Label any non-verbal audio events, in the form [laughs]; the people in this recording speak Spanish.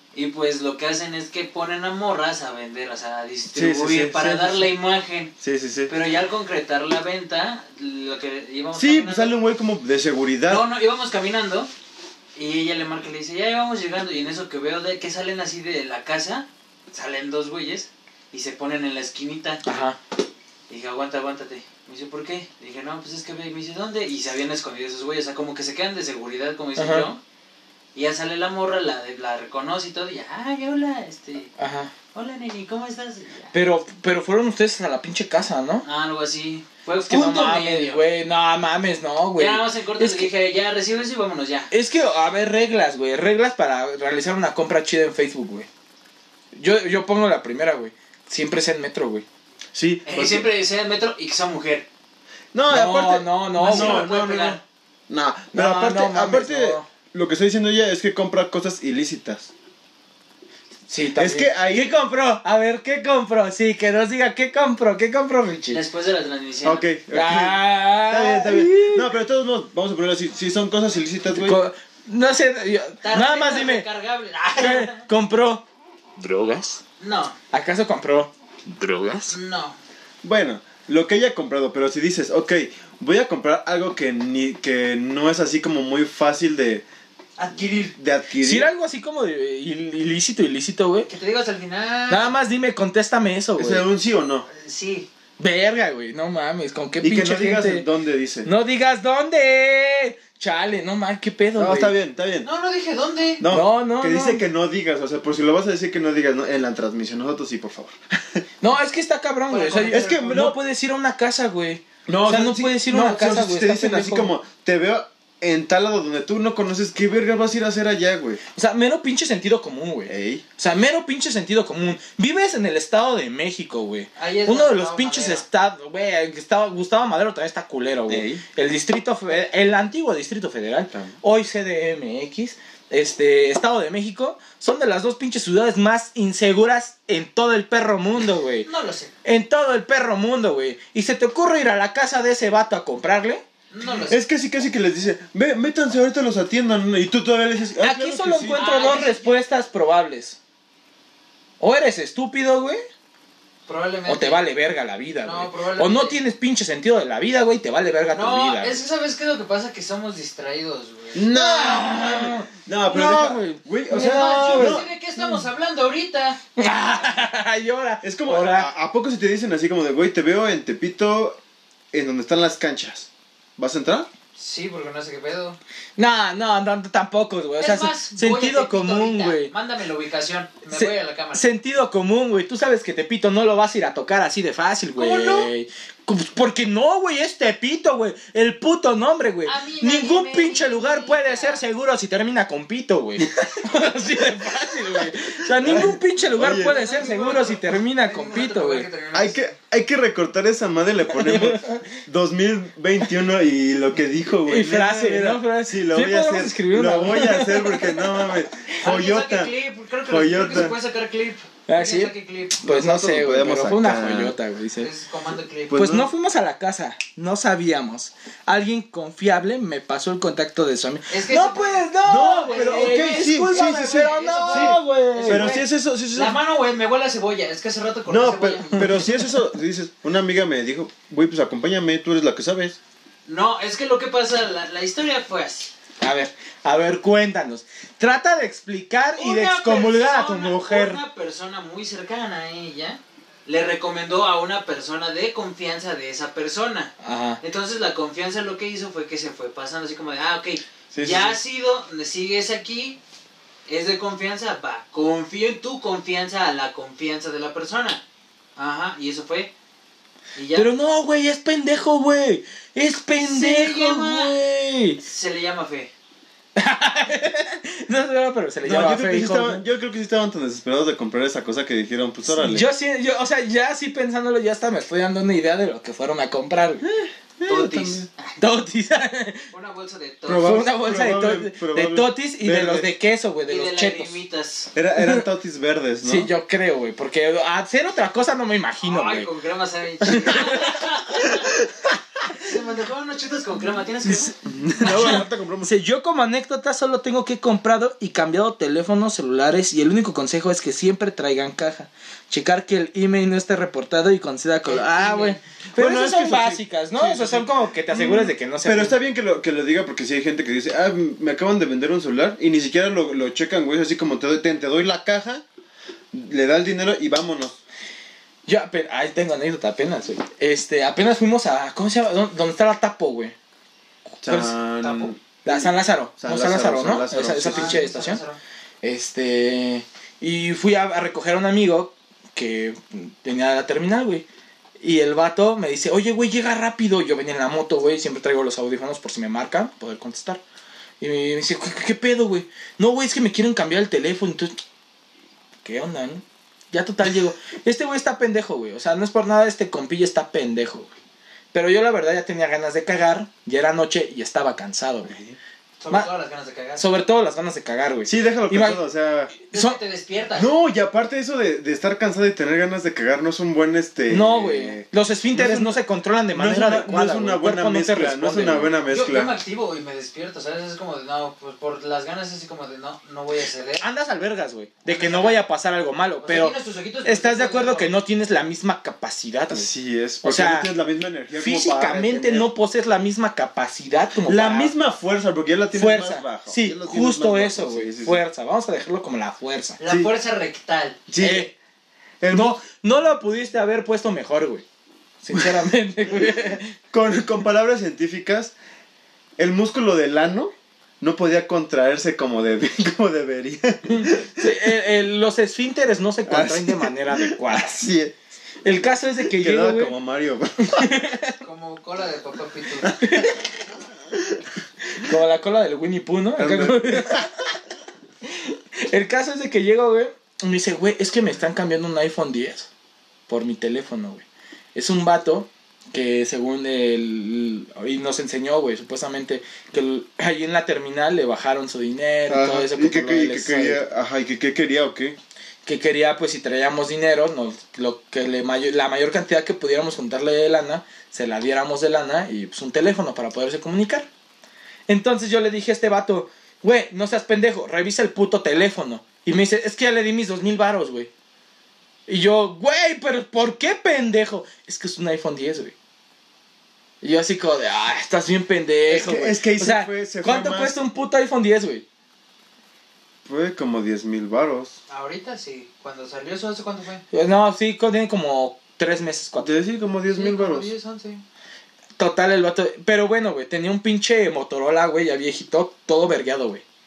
Y pues lo que hacen es que ponen a morras a vender, o sea, a sí, distribuir para sí, dar sí, la sí. imagen. Sí, sí, sí. Pero ya al concretar la venta, lo que íbamos Sí, caminando- pues sale un güey como de seguridad. No, no, íbamos caminando y ella le marca y le dice, ya íbamos llegando. Y en eso que veo de que salen así de la casa, salen dos güeyes y se ponen en la esquinita. Ajá. Y dije, aguanta, aguántate. Me dice, ¿por qué? Le dije, no, pues es que ve. Y Me dice, ¿dónde? Y se habían escondido esos güeyes. O sea, como que se quedan de seguridad, como dicen Ajá. yo. Y ya sale la morra, la, de- la reconoce y todo. Y ya, ay, hola, este. Ajá. Hola, neni, ¿cómo estás? Y ya. Ah, Pero, pero fueron ustedes a la pinche casa, ¿no? Algo así. Fue Es que no punto mames, medio. güey. No mames, no, güey. Ya nada más en corto Es le que- dije, ya recibe eso y vámonos ya. Es que, a ver, reglas, güey. Reglas para realizar una compra chida en Facebook, güey. Yo, yo pongo la primera, güey. Siempre es en metro, güey. Sí, Eh, porque- siempre sea el metro y que sea mujer. No, No, y aparte. no, no, No, güey. no, no, no, no, no. No, pero No, aparte, no mames, aparte no. lo que está diciendo ella es que compra cosas ilícitas. Sí, también. Es que ahí. ¿Qué compró? A ver, ¿qué compró? Sí, que nos diga, ¿qué compró? ¿Qué compró, Richie? Después de la Ah, transmisión. Ok, ok. Ah, Está bien, está bien. No, pero de todos modos, vamos a ponerlo así. Si son cosas ilícitas, güey. Co- No sé, yo- Tarjeta pues, nada más dime. recargable. ¿qué ¿Compró? ¿Drogas? [laughs] No, ¿Acaso compró? ¿Drogas? no. Bueno, lo que haya comprado, pero si dices, ok, voy a comprar algo que, ni, que no es así como muy fácil de, Adquirir. de adquirir. Si era algo así como de il- ilícito, ilícito, güey. Que te digo hasta el final. Nada más dime, contéstame eso, ¿Es güey. un sí o no? Sí. Verga, güey, no mames, con qué Y que pinche no digas gente. dónde dice. No digas dónde. Chale, no mames, qué pedo, No, güey. está bien, está bien. No, no dije dónde. No, No, no, que no. dice que no digas, o sea, por si lo vas a decir que no digas no, en la transmisión, nosotros sí, por favor. No, es que está cabrón, güey. O sea, Es que no, no- puedes ir a una casa, güey. o sea, no sí- puedes ir a no, una o sea, casa, si güey. te está dicen así pendejo. como, te veo en tal lado donde tú no conoces, ¿qué verga vas a ir a hacer allá, güey? O sea, mero pinche sentido común, güey. Ey. O sea, mero pinche sentido común. Vives en el Estado de México, güey. Ahí es Uno de donde los estaba pinches Madero. estados, güey. el que estaba- Gustavo Madero también está culero, güey. Ey. El distrito, fe- el antiguo distrito federal, Ah. hoy CDMX, este, Estado de México, son de las dos pinches ciudades más inseguras en todo el perro mundo, güey. No lo sé. En todo el perro mundo, güey. ¿Y se te ocurre ir a la casa de ese vato a comprarle? No lo sé. Es casi, casi que les dice, ve, métanse, ahorita los atiendan, y tú todavía les dices, "Ah, Aquí claro solo que sí". encuentro Ah, dos sí. respuestas probables. O eres estúpido, güey, Probablemente. o te vale verga la vida, No, güey. probablemente. o no tienes pinche sentido de la vida, güey, te vale verga tu No, vida. [laughs] es que sabes qué es lo que pasa que somos distraídos, güey. No, no, pero No, deja- güey. güey, o No, sea, yo no, no sé de qué estamos hablando ahorita. güey. Llora. es como, Ahora, ¿a, a poco si te dicen así como de, güey, te veo en Tepito, en donde están las canchas? ¿Vas a entrar? Sí, porque no sé qué pedo. No, no, no, tampoco, güey. O sea, es más, sen- voy a sentido Tepito común, ahorita. güey. Mándame la ubicación. Me Se- voy a la cámara. Sentido común, güey. Tú sabes que Tepito no lo vas a ir a tocar así de fácil, güey. ¿Cómo no? Cu- Porque no, güey, es Tepito, güey. El puto nombre, güey. A mí nadie Ningún me pinche grita. lugar puede ser seguro si termina con pito, [laughs] güey. así de fácil, güey. O sea, ningún pinche lugar Oye. puede ser seguro si termina con pito, güey. Hay que, hay que recortar esa madre, le [laughs] ponemos 2021 y lo que dijo, güey. Y frase, Neta, ¿no? Frase. Sí, lo Sí, voy a podemos hacer. escribir una lo [laughs] voy. voy a hacer porque no mames. Joyota. Creo que, creo que Joyota. se puede sacar clip. Ah, sí. Saque clip. Pues no sé, güey. Podemos Pero fue una sacar. joyota, güey. dice. Es comando clip. Pues Pues, no. no. fuimos a la casa, no sabíamos. Alguien confiable me pasó el contacto de su amigo. Es que no, eso- pues, no. No, güey, pero, ok, sí, sí, discúlpame, sí, sí, pero sí, no, sí. güey. Pero güey. si es eso, si es eso. La mano, güey, me huele a cebolla. Es que hace rato con No, pero, cebolla. pero si es eso, dices, una amiga me dijo, güey, pues acompáñame, tú eres la que sabes. No, es que lo que pasa, la, la historia pues, fue así. A ver, a ver, cuéntanos. Trata de explicar y de Una excomulgar a tu persona- mujer. Una persona muy cercana a ella le recomendó a una persona de confianza de esa persona. Ajá. Entonces la confianza lo que hizo fue que se fue pasando así como de, ah, ok, Sí, sí, ya sí. has ido, sigues aquí, es de confianza, va, confío en tu confianza a la confianza de la persona. Ajá, y eso fue. Y ya Pero no, güey, es pendejo, güey. Es pendejo, llama- güey. se le llama fe. No, no, pero se le No, llama yo, creo que sí fake, estaban, ¿no? yo creo que sí estaban tan desesperados de comprar esa cosa que dijeron, pues órale. Yo sí, yo, o sea, ya sí pensándolo, ya hasta me estoy dando una idea de lo que fueron a comprar. Totis. Totis. [laughs] Una bolsa de totis. Probable- Fue una bolsa de, probable- to- probable. de totis y de Verde. los de queso, güey, de y los de chetos. lagrimitas. Era, eran totis verdes, ¿no? Sí, [laughs] yo creo, güey, porque hacer otra cosa no me imagino, Ay, güey. con crema [laughs] sabe bien chido. Se me antojaron unos chetos con crema. ¿Tienes crema? [laughs] Luego ahorita compramos. Dice, yo como anécdota solo tengo que he comprado y cambiado teléfonos, celulares y el único consejo es que siempre traigan caja. Checar que el email no esté reportado y conceda color. El Ah, email. güey. Pero Bueno, esas es que eso son sí. básicas, ¿no? Sí, o sea, sí, son como que te asegures de que no se Pero está bien que lo, que lo diga porque si hay gente que dice, ah, me acaban de vender un celular y ni siquiera lo, lo checan, güey, es así como te doy, te, te doy la caja, le da el dinero y vámonos. Yo, ape- ahí tengo anécdota apenas, güey. Este, apenas fuimos a. ¿Cómo se llama? ¿Dó- ¿Dónde está la tapo, güey? ¿Cuál es? San... La San Lázaro. San no, San Lázaro, Lázaro, San ¿no? Lázaro, esa esa sí, pinche Ah, estación. está raro. Este. Y fui a, a recoger a un amigo que tenía la terminal, güey. Y el vato me dice, oye, güey, llega rápido. Yo venía en la moto, güey. Siempre traigo los audífonos por si me marcan, poder contestar. Y me me dice, ¿qué, qué pedo, güey? No, güey, es que me quieren cambiar el teléfono. Entonces, ¿qué onda, no? Ya total llego. Este güey está pendejo, güey. O sea, no es por nada, este compillo está pendejo, güey. Pero yo la verdad ya tenía ganas de cagar. Ya era noche y estaba cansado, güey. Sobre Ma- todas las ganas de cagar. Sobre todo las ganas de cagar, güey. Sí, déjalo Iba- cansado, o sea... Es son- que te despiertas. No, y aparte eso de, de estar cansado y tener ganas de cagar no es un buen, este... No, güey. Los esfínteres no no, es un- se controlan de no es manera una- adecuada. no es una güey. El buena cuerpo no te mezcla, no, es responde, una güey. buena Yo, mezcla. yo me activo y me despierto, ¿sabes? Es como de, no, pues por las ganas es como de, no, no voy a ceder. Andas al vergas, güey. De que no vaya a pasar algo malo. O sea, Pero tienes tus ojitos, pero estás de acuerdo estás que no tienes la misma capacidad, güey. Así es, porque sea, no tienes la misma energía. como para Físicamente tener- no posees la misma capacidad como La para- misma fuerza, porque ya la tienes fuerza. más bajo. Sí, ya la tienes justo más bajo, eso, sí, güey. sí, sí. Fuerza. Vamos a dejarlo como la fuerza. La Sí. fuerza rectal. Sí. Eh, El- no, no lo pudiste haber puesto mejor, güey. [laughs] Sinceramente, güey. Con, con palabras científicas, el músculo del ano no podía contraerse como, debe- [laughs] como debería. Sí, eh, eh, los esfínteres no se Así. contraen de manera adecuada. Así es. El caso es de que yo. Quedaba como Mario. güey. Como cola de papá pitu. Como la cola del Winnie Pooh, ¿no? Acá Ándale. como- [laughs] El caso es de que llego, güey. y Me dice, güey, es que me están cambiando un iPhone 10 por mi teléfono, güey. Es un vato que según el... Y nos enseñó, güey, supuestamente, que el- ahí en la terminal le bajaron su dinero y todo Ajá, eso. ¿Y que qué por lo del qué- qué examen. quería? Ajá, ¿y qué- qué quería o qué? que quería, pues, si traíamos dinero, nos, lo que le mayor, la mayor cantidad que pudiéramos juntarle de lana, se la diéramos de lana y, pues, un teléfono para poderse comunicar. Entonces yo le dije a este vato, güey, no seas pendejo, revisa el puto teléfono. Y me dice, es que ya le di mis dos mil varos, güey. Y yo, güey, pero ¿por qué pendejo? Es que es un iPhone 10, güey. Y yo así como de, ah, estás bien pendejo, Es que- güey". es que ahí o se sea, fue- se fue ¿cuánto más. cuesta un puto iPhone 10, güey? Fue como 10 mil varos. Ahorita sí. Cuando salió eso, ¿hace cuánto fue? No, sí, tiene como tres meses, cuatro. Te decía como 10 mil Sí, como varos. 10, 11. Total, el vato. Pero bueno, güey, tenía un pinche Motorola, güey, ya viejito, todo vergueado, güey. Ujú.